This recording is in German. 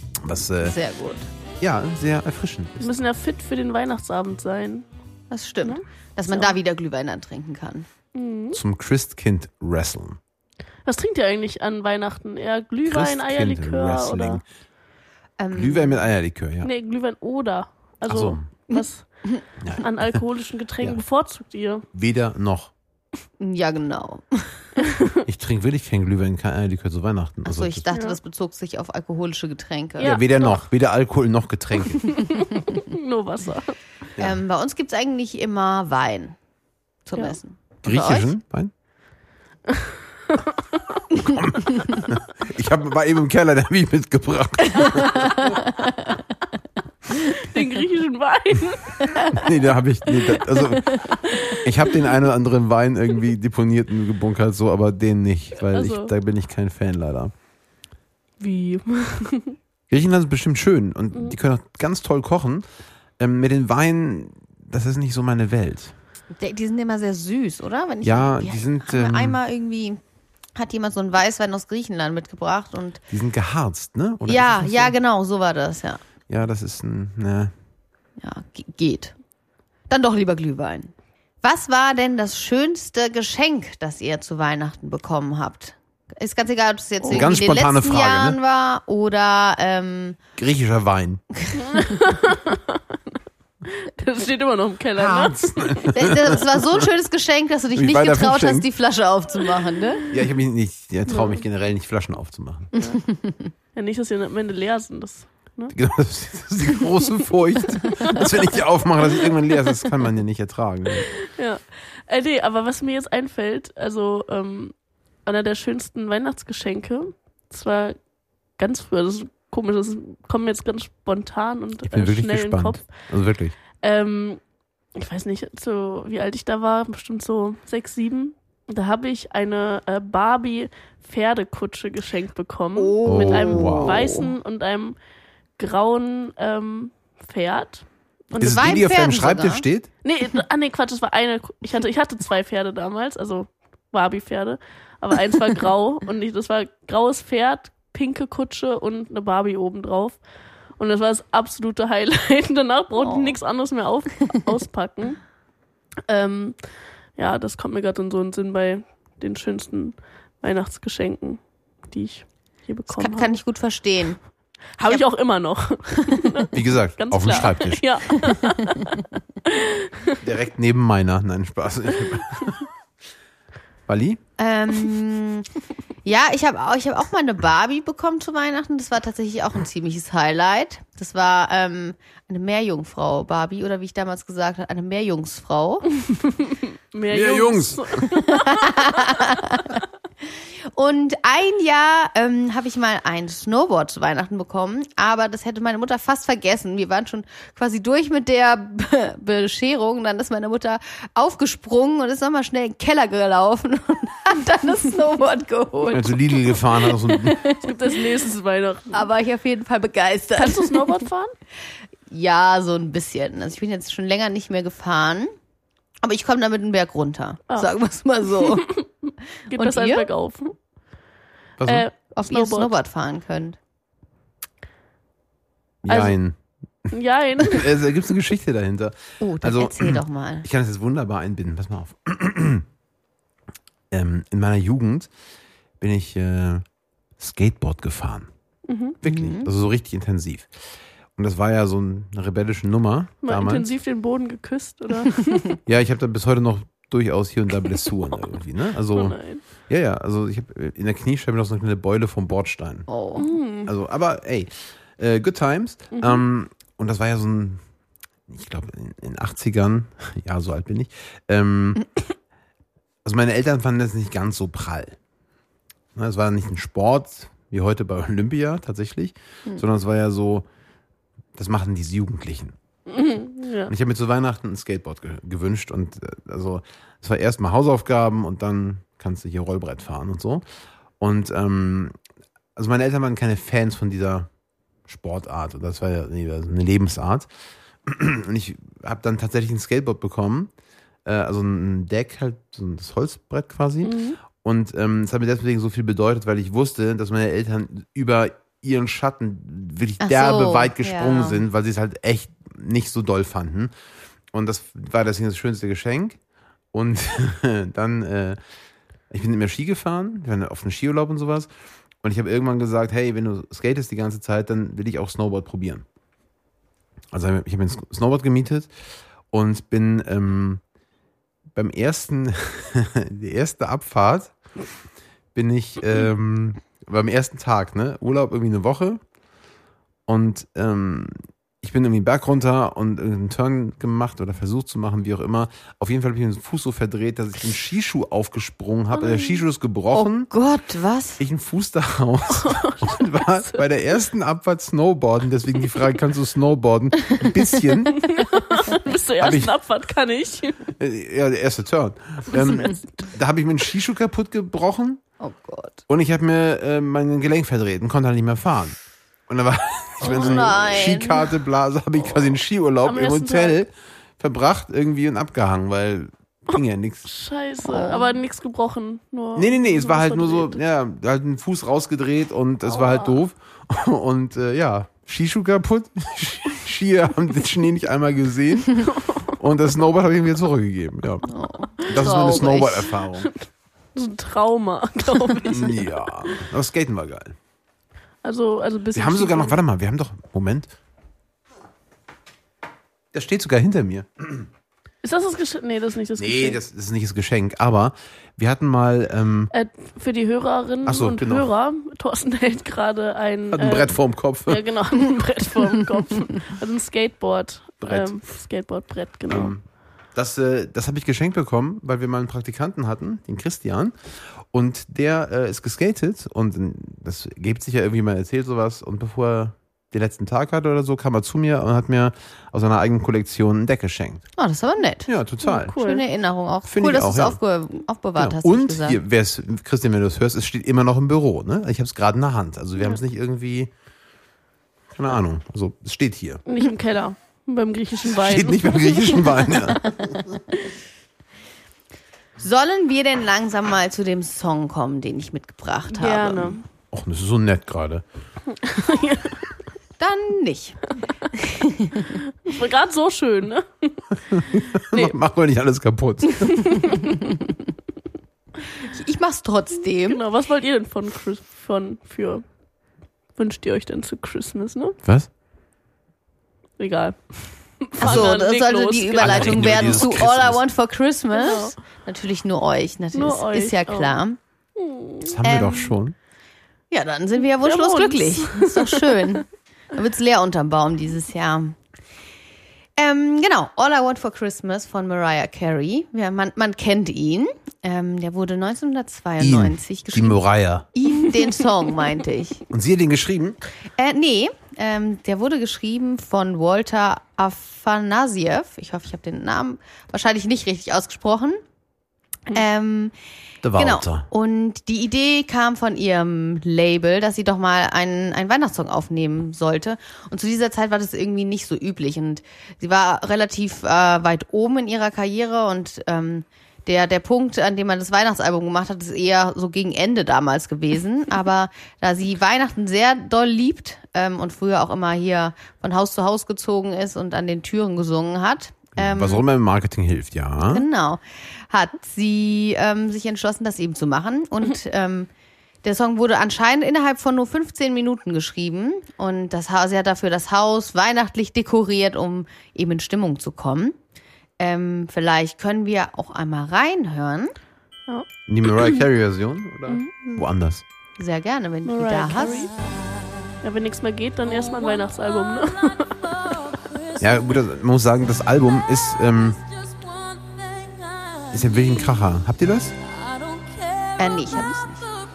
Was, äh, Sehr gut. ja, sehr erfrischend Wir ist. müssen ja fit für den Weihnachtsabend sein. Das stimmt. Dass man da wieder Glühwein antrinken kann. Mhm. Zum Christkind Wrestling. Was trinkt ihr eigentlich an Weihnachten? Eher Glühwein, Christkind Eierlikör oder? Ähm, Glühwein mit Eierlikör, ja. Nee, Glühwein oder. Also so. was Ja. an alkoholischen Getränken Ja. bevorzugt ihr? Weder noch. ja, genau. Ich trinke wirklich keinen Glühwein, kein Eierlikör zu Weihnachten. Also Achso, ich dachte, Ja. das bezog sich auf alkoholische Getränke. Ja. ja, weder noch. Weder Alkohol noch Getränke. Nur Wasser. Ja. Ähm, bei uns gibt es eigentlich immer Wein zum Ja. Essen. Und bei euch? Griechischen Wein? ich hab, war eben im Keller, den habe ich mitgebracht. Den griechischen Wein. Nee, da habe ich. Nee, da, also, ich habe den einen oder anderen Wein irgendwie deponiert und gebunkert, so, aber den nicht, weil Also. ich, da bin ich kein Fan leider. Wie? Griechenland ist bestimmt schön und Mhm. die können auch ganz toll kochen. Ähm, mit den Weinen, das ist nicht so meine Welt. Die, die sind immer sehr süß, oder? Wenn ich Ja, wir die sind, haben ähm, einmal irgendwie hat jemand so einen Weißwein aus Griechenland mitgebracht und Die sind geharzt, ne? Oder ja, ist das ja, genau, so war das, ja. so? Ja, das ist ein. Ne. Ja, ge- geht. Dann doch lieber Glühwein. Was war denn das schönste Geschenk, das ihr zu Weihnachten bekommen habt? Ist ganz egal, ob es jetzt Oh, irgendwie ganz in den spontane letzten Frage, Jahren ne? war oder ähm, Griechischer Wein. Das steht immer noch im Keller, ne? Harz. es war so ein schönes Geschenk, dass du dich Wie nicht bei der getraut hast, Fünfschenk. die Flasche aufzumachen, ne? Ja, ich, hab mich nicht- ich traue mich generell nicht, Flaschen aufzumachen. Ja, nicht, dass ihr am Ende leer sind. Das, ne? Genau, das ist das ist die große Furcht, dass wenn ich die aufmache, dass ich irgendwann leer ist. Das kann man ja nicht ertragen. Ja. Äh, nee, aber was mir jetzt einfällt, also ähm, einer der schönsten Weihnachtsgeschenke, das war ganz früher, das ist komisch, das kommt mir jetzt ganz spontan und Ich bin äh, wirklich schnell in den Kopf. gespannt. Also wirklich. Ähm, ich weiß nicht, so wie alt ich da war, bestimmt so sechs, sieben. Da habe ich eine äh, Barbie-Pferdekutsche geschenkt bekommen. Oh. Mit einem Wow. weißen und einem grauen ähm, Pferd. Und Ist war es ein die, die auf deinem Pferd sogar. Schreibtisch steht? Nee, ah nee, Quatsch, es war eine. Ich hatte, ich hatte zwei Pferde damals, also Barbie-Pferde. Aber eins war grau und ich, das war graues Pferd, pinke Kutsche und eine Barbie obendrauf. Und das war das absolute Highlight. Und danach brauchte ich Oh. nichts anderes mehr auf, auspacken. ähm, ja, das kommt mir gerade in so einen Sinn bei den schönsten Weihnachtsgeschenken, die ich hier bekommen Kann, kann ich gut verstehen. habe. Habe ich auch immer noch. Wie gesagt, Ganz auf dem klar. Schreibtisch. ja. Direkt neben meiner. Nein, Spaß. Wally? Ähm, ja, ich habe auch, ich hab auch mal eine Barbie bekommen zu Weihnachten. Das war tatsächlich auch ein ziemliches Highlight. Das war ähm, eine Meerjungfrau Barbie oder wie ich damals gesagt habe, eine Meerjungsfrau. Mehr, Mehr Jungs. Und ein Jahr ähm, habe ich mal ein Snowboard zu Weihnachten bekommen, aber das hätte meine Mutter fast vergessen. Wir waren schon quasi durch mit der Be Bescherung. Dann ist meine Mutter aufgesprungen und ist nochmal schnell in den Keller gelaufen und hat dann das Snowboard geholt. Als du Lidl gefahren hast. Und Es gibt als nächstes Weihnachten. Aber ich auf jeden Fall begeistert. Kannst du Snowboard fahren? Ja, so ein bisschen. Also ich bin jetzt schon länger nicht mehr gefahren, aber ich komme damit einen Berg runter. Ah. Sagen wir es mal so. Geht Und das halt ihr? bergauf. was Äh, Ob ihr Snowboard. Snowboard fahren könnt. also- Nein. Jein. Also, da gibt es eine Geschichte dahinter. Oh, dann Also, erzähl doch mal. Ich kann das jetzt wunderbar einbinden. Pass mal auf. ähm, in meiner Jugend bin ich äh, Skateboard gefahren. Mhm. Wirklich. Also so richtig intensiv. Und das war ja so ein- eine rebellische Nummer Mal damals. intensiv den Boden geküsst, oder? Ja, ich habe da bis heute noch durchaus hier und da Blessuren irgendwie, ne? Oh Also, nein. ja, ja, also ich habe in der Kniescheibe noch so eine kleine Beule vom Bordstein. Oh. Mm. Also, aber ey, äh, good times. Ähm, und das war ja so ein, ich glaube, in den 80ern, ja, so alt bin ich. Ähm, also meine Eltern fanden das nicht ganz so prall. Ne, Es war nicht ein Sport wie heute bei Olympia tatsächlich, sondern es war ja so, das machen diese Jugendlichen. Ja. Und ich habe mir zu Weihnachten ein Skateboard ge gewünscht und äh, also es war erstmal Hausaufgaben und dann kannst du hier Rollbrett fahren und so. Und ähm, also meine Eltern waren keine Fans von dieser Sportart und das war ja nee, das war eine Lebensart. Und ich habe dann tatsächlich ein Skateboard bekommen, äh, also ein Deck halt, so ein das Holzbrett quasi. Mhm. Und ähm, es hat mir deswegen so viel bedeutet, weil ich wusste, dass meine Eltern über ihren Schatten wirklich Ach derbe so, weit gesprungen ja. sind, weil sie es halt echt nicht so doll fanden. Und das war deswegen das schönste Geschenk. Und dann, äh, ich bin immer Ski gefahren, ich war auf einen Skiurlaub und sowas. Und ich habe irgendwann gesagt, hey, wenn du skatest die ganze Zeit, dann will ich auch Snowboard probieren. Also ich habe mir ein Snowboard gemietet und bin ähm, beim ersten, die erste Abfahrt bin ich ähm, beim ersten Tag, ne? Urlaub irgendwie eine Woche und ähm, ich bin irgendwie einen Berg runter und einen Turn gemacht oder versucht zu machen, wie auch immer. Auf jeden Fall habe ich mir den Fuß so verdreht, dass ich den Skischuh aufgesprungen habe. der Skischuh ist gebrochen Oh Gott, was? ich einen Fuß da raus und war bei der ersten Abfahrt Snowboarden. Deswegen die Frage, kannst du Snowboarden? Ein bisschen. Bis zur ersten ich- Abfahrt kann ich. Äh, Ja, der erste Turn. Ähm, da habe ich mir einen Skischuh kaputt gebrochen Oh Gott. und ich habe mir äh, mein Gelenk verdreht und konnte halt nicht mehr fahren. Und da war ich bin so eine nein. Skikarte, Blase, habe ich quasi einen Skiurlaub Am im ersten Hotel verbracht irgendwie und abgehangen, weil ging ja nichts. Scheiße. Aber nichts gebrochen. Nur Oh. Nee, nee, nee, es war halt nur so, verdreht. ja, halt einen Fuß rausgedreht und es war halt doof. Und äh, ja, Skischuh kaputt. Skier haben den Schnee nicht einmal gesehen. Und das Snowboard habe ich ihm wieder zurückgegeben. Ja. Oh, Das ist meine Traurig. Snowboard-Erfahrung. So ein Trauma, glaube ich. Ja. Aber Skaten war geil. Also, also ein bisschen. Wir haben sogar tiefer. noch, warte mal, wir haben doch, Moment. Das steht sogar hinter mir. Ist das das Geschenk? Nee, das ist nicht das Nee, Geschenk. das ist nicht das Geschenk, aber wir hatten mal ähm, Äh, für die Hörerinnen Ach so, und genau. Hörer, Thorsten hält gerade ein, hat ein äh, Brett vorm Kopf. Ja, genau, ein Brett vorm Kopf. Also ein Skateboard. Brett. Ähm, Skateboardbrett, genau. Ähm, Das, äh, das habe ich geschenkt bekommen, weil wir mal einen Praktikanten hatten, den Christian. Und der äh, ist geskatet und äh, das gibt sich ja irgendwie mal erzählt sowas. Und bevor er den letzten Tag hatte oder so, kam er zu mir und hat mir aus seiner eigenen Kollektion ein Deck geschenkt. Oh, das ist aber nett. Ja, total. cool. Schöne Erinnerung auch. Finde cool, ich dass du es auch, ja. aufge aufbewahrt Genau. hast. hab ich Und gesagt. hier, wer's, Christian, wenn du das hörst, es steht immer noch im Büro. Ne? Ich habe es gerade in der Hand. Also wir haben es nicht irgendwie, keine Ahnung. Also es steht hier. Nicht im Keller, beim griechischen Wein. Steht nicht beim griechischen Wein. Ja. Sollen wir denn langsam mal zu dem Song kommen, den ich mitgebracht habe? Gerne. Och, das ist so nett gerade. Dann nicht. Das war gerade so schön, ne? Mach, mach doch nicht alles kaputt. Ich, ich mach's trotzdem. Genau, was wollt ihr denn von Chris, von, für, wünscht ihr euch denn zu Christmas, ne? Was? Egal. Achso, Fang an, das leg sollte los. Genau. die Reden Überleitung über werden dieses zu All Christmas. I Want for Christmas. Natürlich nur euch. Natürlich Nur ist, euch, ist ja oh. klar. Das haben wir Ähm, doch schon. Ja, dann sind wir ja wunschlos Wir haben uns. glücklich. Ist doch schön. Dann wird's leer unterm Baum dieses Jahr. Ähm, genau, All I Want for Christmas von Mariah Carey. Ja, man, man kennt ihn. Ähm, der wurde 1992 die geschrieben. Moriah. Ihn, den Song, meinte ich. Und sie hat den geschrieben? Äh, nee, ähm, der wurde geschrieben von Walter Afanasiev. Ich hoffe, ich habe den Namen wahrscheinlich nicht richtig ausgesprochen. Ähm, Der Genau. Und die Idee kam von ihrem Label, dass sie doch mal einen, einen Weihnachtssong aufnehmen sollte. Und zu dieser Zeit war das irgendwie nicht so üblich. Und sie war relativ äh, weit oben in ihrer Karriere und ähm, der, der Punkt, an dem man das Weihnachtsalbum gemacht hat, ist eher so gegen Ende damals gewesen. Aber da sie Weihnachten sehr doll liebt ähm, und früher auch immer hier von Haus zu Haus gezogen ist und an den Türen gesungen hat, ähm, Was auch immer im Marketing hilft, ja. Genau. Hat sie ähm, sich entschlossen, das eben zu machen. Und Mhm. ähm, der Song wurde anscheinend innerhalb von nur 15 Minuten geschrieben. Und das Haus, sie hat dafür das Haus weihnachtlich dekoriert, um eben in Stimmung zu kommen. Ähm, vielleicht können wir auch einmal reinhören. Die Mariah Carey-Version oder Mhm. woanders? Sehr gerne, wenn du die Mariah da Carey. hast. Ja, wenn nichts mehr geht, dann erstmal ein Weihnachtsalbum, ne? Ja, gut, das- man muss sagen, das Album ist, ähm, ist ja wirklich ein Kracher. Habt ihr das? Äh, nee, ich hab's nicht.